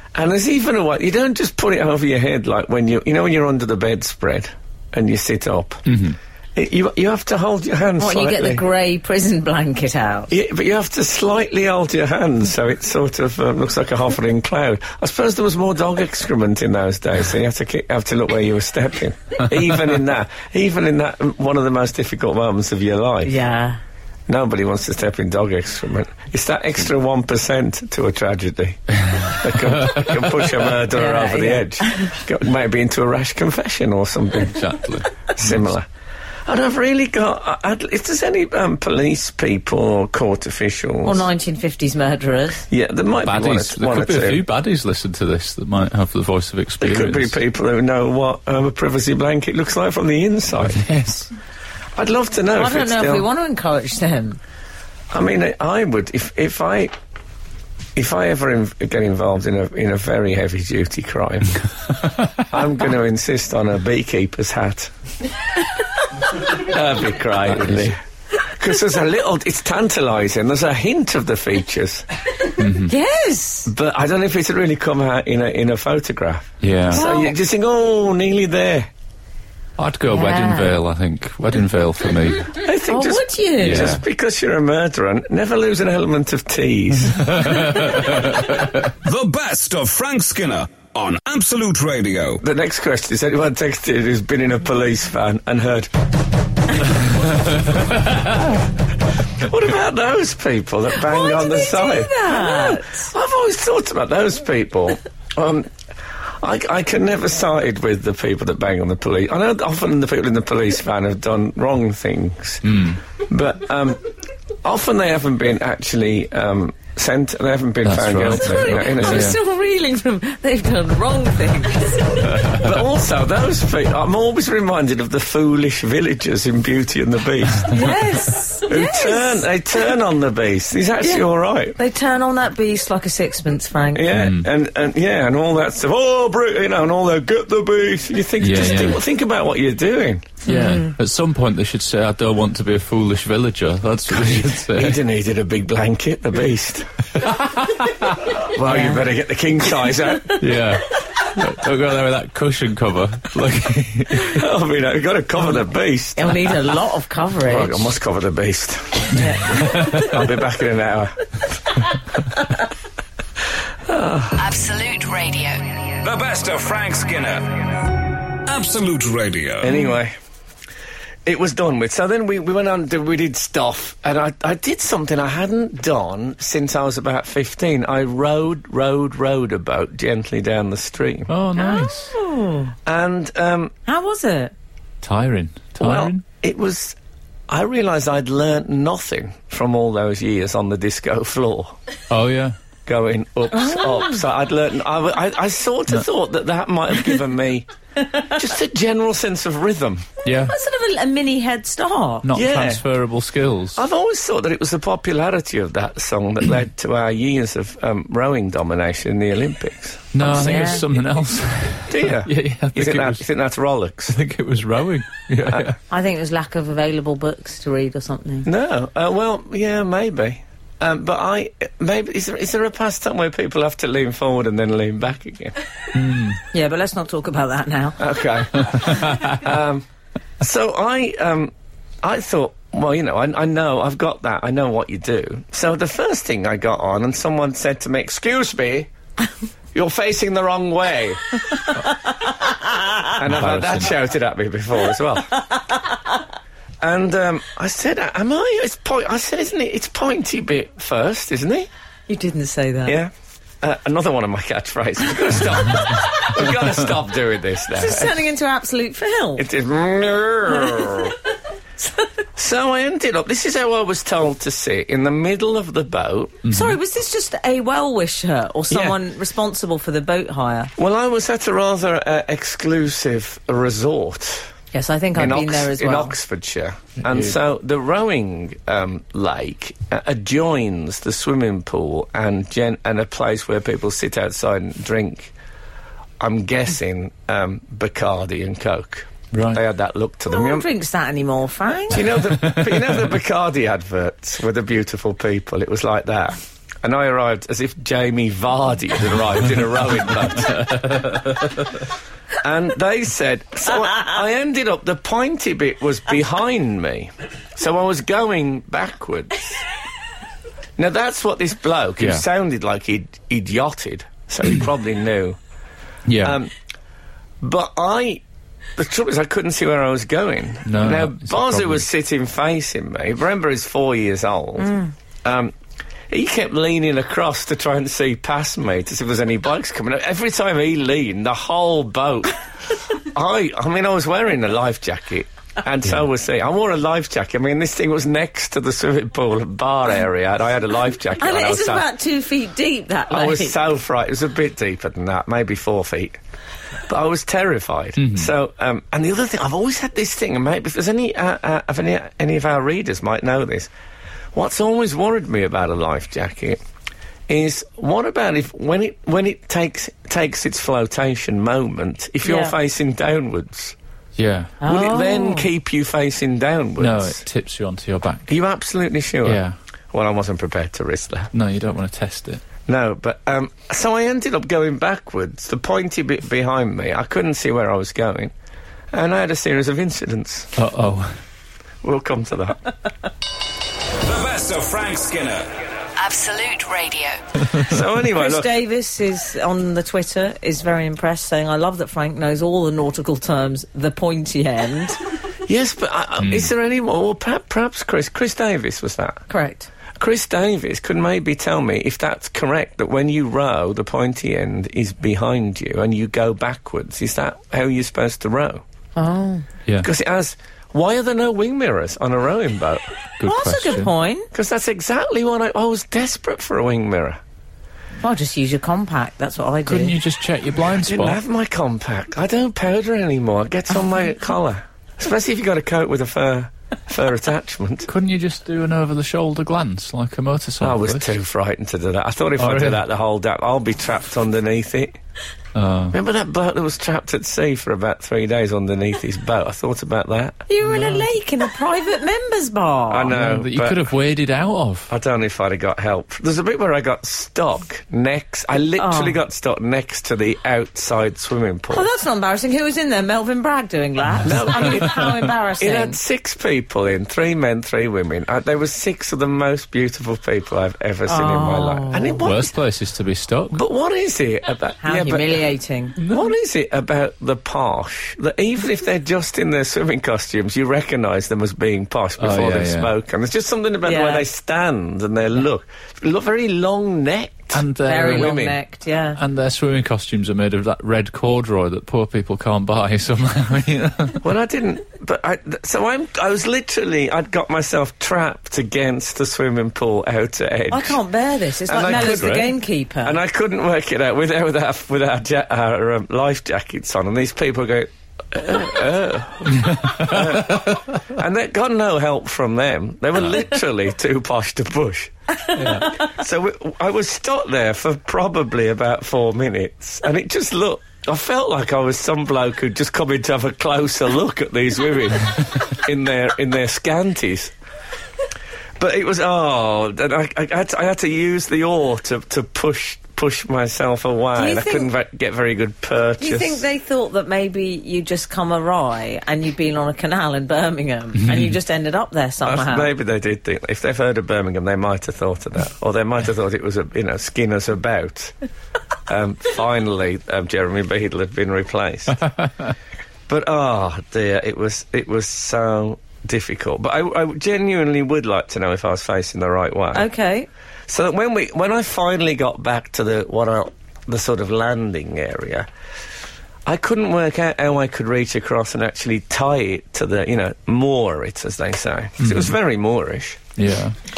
And there's even a way you don't just put it over your head like when you you know when you're under the bedspread and you sit up. Mm-hmm. you you have to hold your hands What, you slightly. get the grey prison blanket out? Yeah, but you have to slightly hold your hands so it sort of um, looks like a hovering cloud. I suppose there was more dog excrement in those days, so you have to ki have to look where you were stepping. even in that, even in that, um, one of the most difficult moments of your life. Yeah. Nobody wants to step in dog excrement. It's that extra 1% to a tragedy that can, can push a murderer Yeah, over the yeah. edge. Go- Maybe into a rash confession or something Exactly. similar. And I've really got. I- I'd, if there's any um, police people or court officials. Or 1950s murderers. Yeah, there might be one or, baddies. t- There one or could be two. a few baddies listen to this that might have the voice of There could experience. be people who know what um, a privacy blanket looks like from the inside. Yes. I'd love to know. I if don't it's know still... if we want to encourage them. I mean, I- I would if if I if I ever in, get involved in a in a very heavy duty crime, I'm going to insist on a beekeeper's hat. That'd be great, wouldn't it? Because there's a little, it's tantalising. There's a hint of the features, Hmm. Yes! but I don't know if it's really come out in a in a photograph. Yeah. So you just think, oh, nearly there. I'd go Yeah. Wedding Veil, I think. Wedding Veil for me. I think Oh, just, would you? Yeah. Just because you're a murderer, never lose an element of tease. The best of Frank Skinner on Absolute Radio. The next question is anyone texted who's been in a police van and heard. what about those people that bang Why on do the they do side? that? I know. I've always thought about those people. Um, I, I can never sided with the people that bang on the police. I know often the people in the police van have done wrong things, Hmm. but um, often they haven't been actually um, sent. They haven't been That's found right. guilty. you know, I'm innocent. still reeling from they've done wrong things. But also, those people, I'm always reminded of the foolish villagers in Beauty and the Beast yes! who turn, they turn on the beast. He's actually Yeah. all right. They turn on that beast like a sixpence, Frank. Yeah, Hmm. and, and yeah, and all that stuff. Oh, Brit, you know, and all that. Get the beast. You think, Yeah, just yeah. Think, think about what you're doing. Yeah. At some point, they should say, I don't want to be a foolish villager. That's what they should say. He'd needed a big blanket, the beast. well, you better get the king size out. yeah. Don't go there with that cushion cover. Look. I mean, I've got to cover the beast. It'll need a lot of coverage. Right, I must cover the beast. I'll be back in an hour. Absolute Radio. The best of Frank Skinner. Absolute Radio. Anyway, it was done with. So then we, we went on, did- we did stuff, and I, I did something I hadn't done since I was about 15. I rowed, rowed, rowed a boat gently down the stream. Oh, nice. And, um, How was it? Tiring. well, Tiring? it was. I realised I'd learnt nothing from all those years on the disco floor. oh, yeah. going ups, Ah. ups. I- I'd learnt. I, w- I- I sort of thought that that might have given me just a general sense of rhythm. Yeah. That's sort of a, a mini head start. Not Yeah. Oh, transferable skills. I've always thought that it was the popularity of that song that led to our years of um, rowing domination in the Olympics. no, I think it Yeah. was something else. Do you? yeah, yeah, I you, think think it that, was- you think that's Rolex? I think it was rowing. Yeah. I think it was lack of available books to read or something. No. Uh, well, yeah, maybe. Um, but I maybe is there, is there a pastime where people have to lean forward and then lean back again? Yeah, but let's not talk about that now. Okay. um, so I, um, I thought, well, you know, I, I know I've got that. I know what you do. So the first thing I got on, and someone said to me, "Excuse me." You're facing the wrong way. and I've had that Embarrassing. shouted at me before as well. and um, I said, "Am I?" It's point. I said, "Isn't it?" It's pointy bit first, isn't it? You didn't say that. Yeah. Uh, another one of my catchphrases. We've got to stop. We've got to stop doing this now. This is turning into absolute film. It is. No. so I ended up. This is how I was told to sit in the middle of the boat. Sorry, was this just a well wisher or Yeah. someone responsible for the boat hire? Well, I was at a rather uh, exclusive resort. Yes, I think I've in, been Ox- there as in well. Mm-hmm. Oxfordshire. And so the rowing um, lake uh, adjoins the swimming pool and gen- and a place where people sit outside and drink. I'm guessing um, Bacardi and Coke. Right. They had that look to no them. You- one drinks that anymore, Frank. Do you know the but you know the Bacardi adverts with the beautiful people? It was like that. And I arrived as if Jamie Vardy had arrived in a rowing boat. and they said, so I, I ended up, the pointy bit was behind me. So I was going backwards. Now that's what this bloke, who Yeah. sounded like he'd, he'd yachted, so he probably knew. Yeah. Um, But I, the trouble is, I couldn't see where I was going. No, now that is a Barza problem. was sitting facing me. Brember is four years old. Um, he kept leaning across to try and see past me to see if there's any bikes coming up. Every time he leaned, the whole boat. I, I mean, I was wearing a life jacket. And so was he. I wore a life jacket. I mean, this thing was next to the swimming pool and bar area, and I had a life jacket. and on. I it was is so- about two feet deep, that I lake. was so frightened. It was a bit deeper than that, maybe four feet. But I was terrified. Mm-hmm. So, um, and the other thing, I've always had this thing, and maybe if there's any, uh, uh, if any, any of our readers might know this, what's always worried me about a life jacket is what about if when it when it takes takes its flotation moment, if you're Yeah. facing downwards, yeah. will it Oh. then keep you facing downwards? No, it tips you onto your back. Are you absolutely sure? Yeah. Well, I wasn't prepared to risk that. No, you don't want to test it. No, but um, so I ended up going backwards. The pointy bit behind me, I couldn't see where I was going, and I had a series of incidents. Uh oh. We'll come to that. The best of Frank Skinner. Absolute Radio. so anyway, Chris look, Davis is on the Twitter is very impressed, saying, "I love that Frank knows all the nautical terms, the pointy end." yes, but I, I- is there any more? Well, perhaps, perhaps Chris, Chris Davis was that. Correct. Chris Davis could maybe tell me if that's correct that when you row, the pointy end is behind you and you go backwards. Is that how you're supposed to row? Oh, Yeah. Because it has. Why are there no wing mirrors on a rowing boat? Good well, that's question. a good point. Because that's exactly what I, I was desperate for a wing mirror. Well, just use your compact. That's what I do. Couldn't you just check your blind I didn't spot? have my compact. I don't powder anymore. It gets on my collar. Especially if you've got a coat with a fur, fur attachment. Couldn't you just do an over the shoulder glance like a motorcyclist? I was too frightened to do that. I thought if Oh, I really? do that the whole day, I'll be trapped underneath it. Oh. Remember that boat that was trapped at sea for about three days underneath his boat? I thought about that. You were in a lake in a private members bar. I know. that you Oh, but could have waded out of. I don't know if I'd have got help. There's a bit where I got stuck next. I literally Oh. got stuck next to the outside swimming pool. Oh, that's not embarrassing. Who was in there? Melvin Bragg doing that? I mean, how embarrassing. It had six people in, three men, three women. Uh, there were six of the most beautiful people I've ever seen in my life. And it was. Worst places to be stuck. But what is it about? how yeah, but humiliating. What is it about the posh that even if they're just in their swimming costumes, you recognise them as being posh before yeah, they've yeah. spoken? There's just something about the Oh, Yeah. way they stand and their look. Look very long necked. And their, Very women. long necked, yeah. and their swimming costumes are made of that red corduroy that poor people can't buy somehow. you know? Well, I didn't, but I, th- so I'm. I was literally. I'd got myself trapped against the swimming pool outer edge. I can't bear this. It's And like I Mellors could, the right? gamekeeper. And I couldn't work it out with our, with our, with our, ja- our um, life jackets on, and these people go, uh, uh, uh." and they got no help from them. They were literally too posh to push. So w- I was stuck there for probably about four minutes, and it just looked. I felt like I was some bloke who'd just come in to have a closer look at these women in their in their scanties. But it was oh, and I, I, had to, I had to use the oar to, to push push myself Do away. you And I think- couldn't ve- get very good purchase. Do you think they thought that maybe you just come awry and you'd been on a canal in Birmingham and you just ended up there I- somehow? Maybe they did think if they've heard of Birmingham, they might have thought of that, or they might have thought it was a you know Skinner's about. Um, finally, um, Jeremy Beadle had been replaced, but oh dear, it was it was so difficult. But I, I genuinely would like to know if I was facing the right way. Okay. So that when we when I finally got back to the what I, the sort of landing area, I couldn't work out how I could reach across and actually tie it to the you know moor it as they say 'Cause it was very moorish. Yeah.